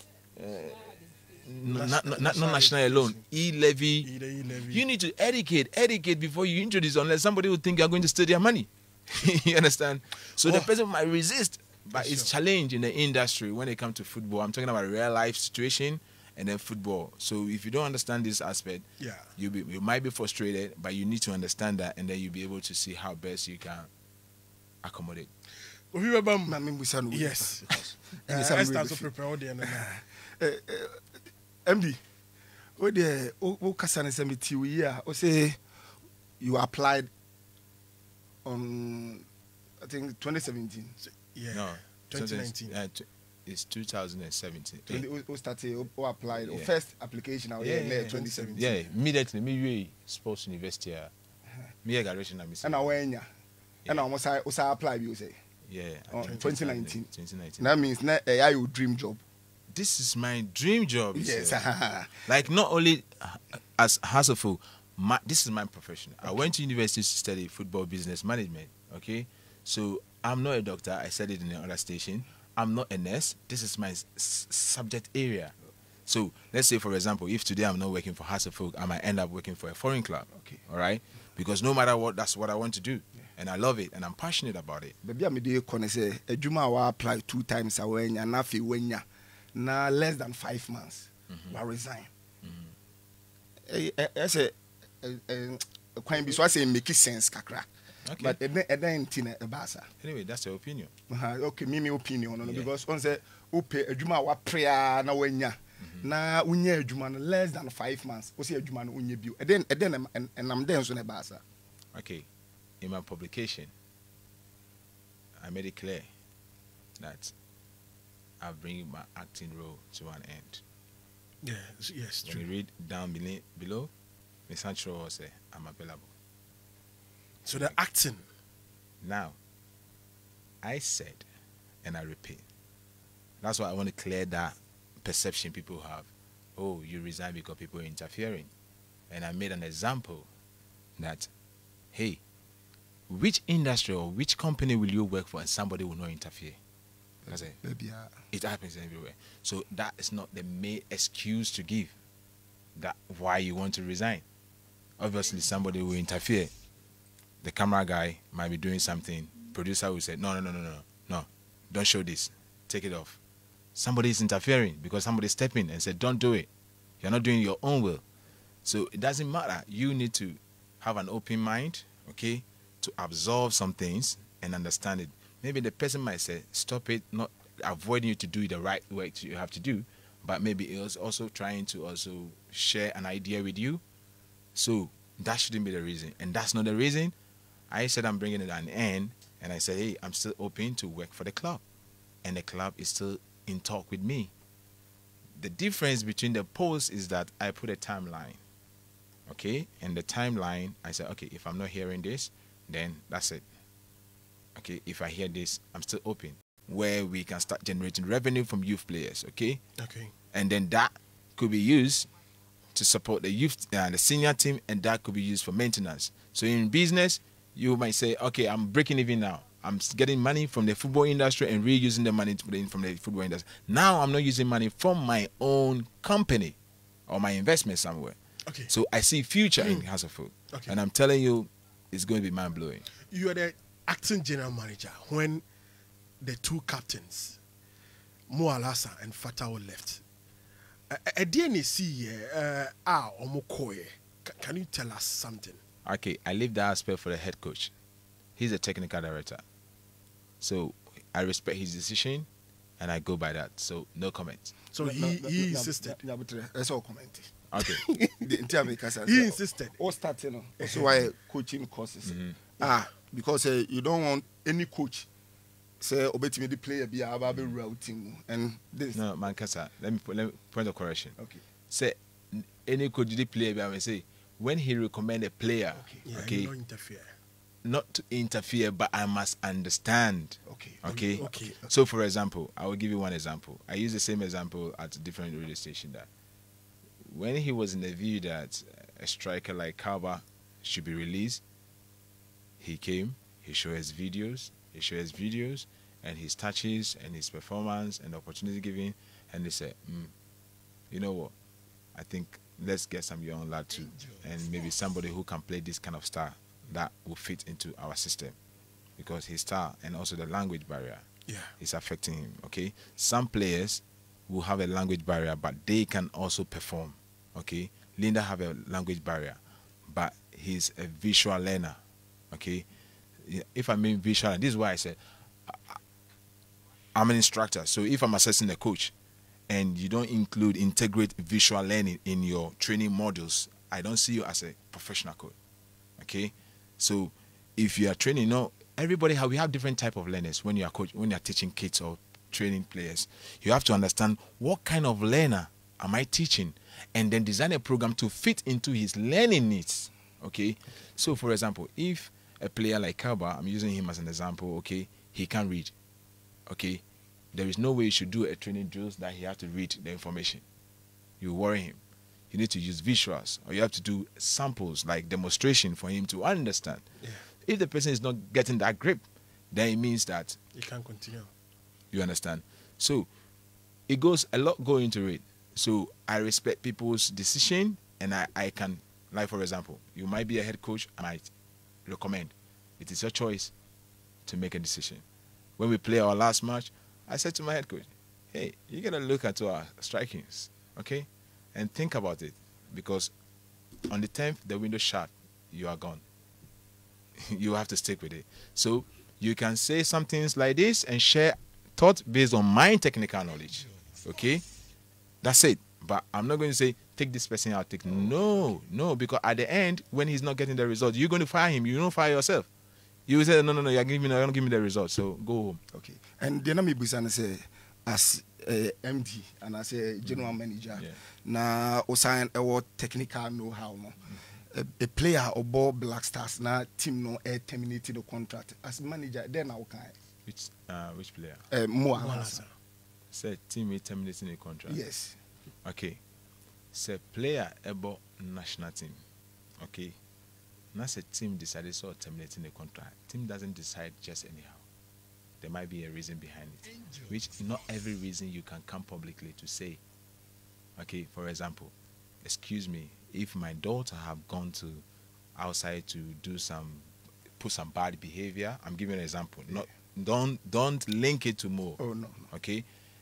uh, not, not, not, not national alone, e levy. You levy- You need to educate, educate before you introduce, unless somebody will think you're going to steal their money. you understand? So the Oh. person might resist, but Yes, it's sir. challenge in the industry when it comes to football. I'm talking about real life situation and then football. So if you don't understand this aspect, Yeah. you be, you might be frustrated, but you need to understand that, and then you'll be able to see how best you can accommodate. Obi bɛba mu. na mebusa no Yes. Uh, Ɛne sɛ Esther mmerɛ nso bɛfi. prepare wo deɛ no na. mb wo deɛ wo- wokasa no sɛ meti wo yi a you applied on i think 2017 Yeah. No, 2019. Uh, it's 2017. Twenty- wo started wo applied Yeah. first application a Yeah, yeah, yeah. 2017 Yeah, immediately me we sports university. Uh, me a graduation say. ɛna woanya ɛna ɔmo sa wo sa apply wo sɛ Yeah, Oh, I think 2019. 2019. that means na ɛyɛ your dream job this is my dream job. you yes say. like not only uh, as Hasselful, my, this is my profession. I went to university to study football business management. Okay, so I'm not a doctor. I said it in the other station. I'm not a nurse. This is my subject area. So let's say, for example, if today I'm not working for Hearts of Oak, I might end up working for a foreign club. Okay. All right, because no matter what, that's what I want to do, and I love it, and I'm passionate about it. baabi a mede kɔ no sɛ adwuma a woapply two times a woanya na afei woanya na less than five months mm-hmm. wa resign Ɛyɛ- ɛ- ɛsɛ ɛ- ɛ- kwan bi so asɛ make sense kakra Okay. but ɛdɛn ɛdɛn nti na ɛbaa saa Anyway, that's your opinion. Aha, okay me me opinion no no Yeah. because ɔn sɛ wopɛ adwuma a waprea na woanya na wonya adwuma no less than five months wo sɛ adwuma no wonya bio ɛdɛn ɛdɛn ɛnam dɛn so na ɛbaa saa Okay, in my publication, I made it clear that I bring my acting role to an end. Yeah. Yes. When True. you read down below, below Miss Sancho will say, I'm available. So the acting. Now, I said, and I repeat, that's why I want to clear that perception people have. Oh, you resign because people are interfering. And I made an example that, hey, which industry or which company will you work for and somebody will not interfere? That's it. baabi a It happens everywhere. So that is not the main excuse to give. that why you want to resign. Obviously, somebody will interfere. The camera guy might be doing something. Producer will say, no, no, no, no, no, no, don't show this. Take it off. Somebody is interfering because somebody stepped in and said, don't do it. You're not doing your own will. So it doesn't matter. You need to have an open mind, okay, to absorb some things and understand it. Maybe the person might say, stop it, not avoiding you to do the right way you have to do, but maybe it was also trying to also share an idea with you. So that shouldn't be the reason. And that's not the reason. I said I'm bringing it an end, and I said, hey, I'm still open to work for the club. And the club is still in talk with me. The difference between the posts is that I put a timeline. Okay? And the timeline, I said, okay, if I'm not hearing this, then that's it. Okay, if I hear this, I'm still open. Where we can start generating revenue from youth players, okay? Okay. And then that could be used to support the youth uh, the senior team and that could be used for maintenance. So in business, you might say, okay, I'm breaking even now. I'm getting money from the football industry and reusing the money from the football industry. Now I'm not using money from my own company or my investment somewhere. Okay. So I see future in Hasselfield. Okay. And I'm telling you, it's going to be mind blowing. You are the acting general manager when the two captains, Mo Alasa and Fatao left. A DNC uh, ah Omokoye. Can you tell us something? Okay, I leave that aspect for the head coach. He's a technical director. So I respect his decision and I go by that. So no comment. So he, he insisted. That's all comment. Okay. nti a meka He insisted. o start no so why coaching courses ah because uh, you don't want any coach say obetimi the player bi a aba be wo team mu and this No, Mankasa, let me, let me point of correction. okay Say any coach the player play, I may say when he recommend a player, Yeah, okay, No interfere. not to interfere, but I must understand. okay Okay. Okay. So, for example, I will give you one example. I use the same example at a different radio station. That when he was in the view that a striker like Kaba should be released, he came. He showed his videos. He showed his videos and his touches and his performance and opportunity giving, and they said, mm, "You know what? I think let's get some young lad too, and maybe somebody who can play this kind of style that will fit into our system." because his style and also the language barrier Yeah. is affecting him. Okay, some players will have a language barrier, but they can also perform. Okay, Linda have a language barrier, but he's a visual learner. Okay, if I mean visual, this is why I said I- I'm an instructor. So if I'm assessing a coach, and you don't include integrate visual learning in your training modules, I don't see you as a professional coach. Okay, so if you are training, you know, everybody have we have different type of learners when you are coach when you are teaching kids or training players. You have to understand what kind of learner am I teaching, and then design a program to fit into his learning needs. Okay, so for example, if a player like Kaba, I'm using him as an example. Okay, he can read. Okay, there is no way you should do a training drills that he have to read the information. You worry him. You need to use visuals, or you have to do samples like demonstration for him to understand. Yeah. If the person is not getting that grip, then it means that You can't continue. you understand. So it goes a lot go into it. So I respect people's decision, and I I can like for example, you might be a head coach. And I might recommend. It is your choice to make a decision. When we play our last match, I said to my head coach, "Hey, you gotta look at our strikings, okay, and think about it, because on the tenth the window shut, you are gone. you have to stick with it. So you can say some things like this and share thoughts based on my technical knowledge, okay? That's it. But I'm not going to say take this person out. Take no, no, because at the end, when he's not getting the result, you're going to fire him. You don't fire yourself. You say no, no, no. You're giving me, not giving me the result. So go home. okay and deɛ na mebusa no sɛ as uh, md anaasɛ general manager Yeah. na wosan ɛwɔ technical know how no a, a player a ɔbɔ black stars na team no ɛ terminate the contract as manager dɛn na wokae Which uh, which player? uh, mo alasa Said teammate terminating the contract. yes Okay. Say player ebo national team. Okay. Now say team decided so terminating the contract. Team doesn't decide just anyhow. There might be a reason behind it. Which not every reason you can come publicly to say. Okay, for example, excuse me, if my daughter have gone to outside to do some put some bad behavior, I'm giving an example. Not don't don't link it to more. Oh, no, no. Okay.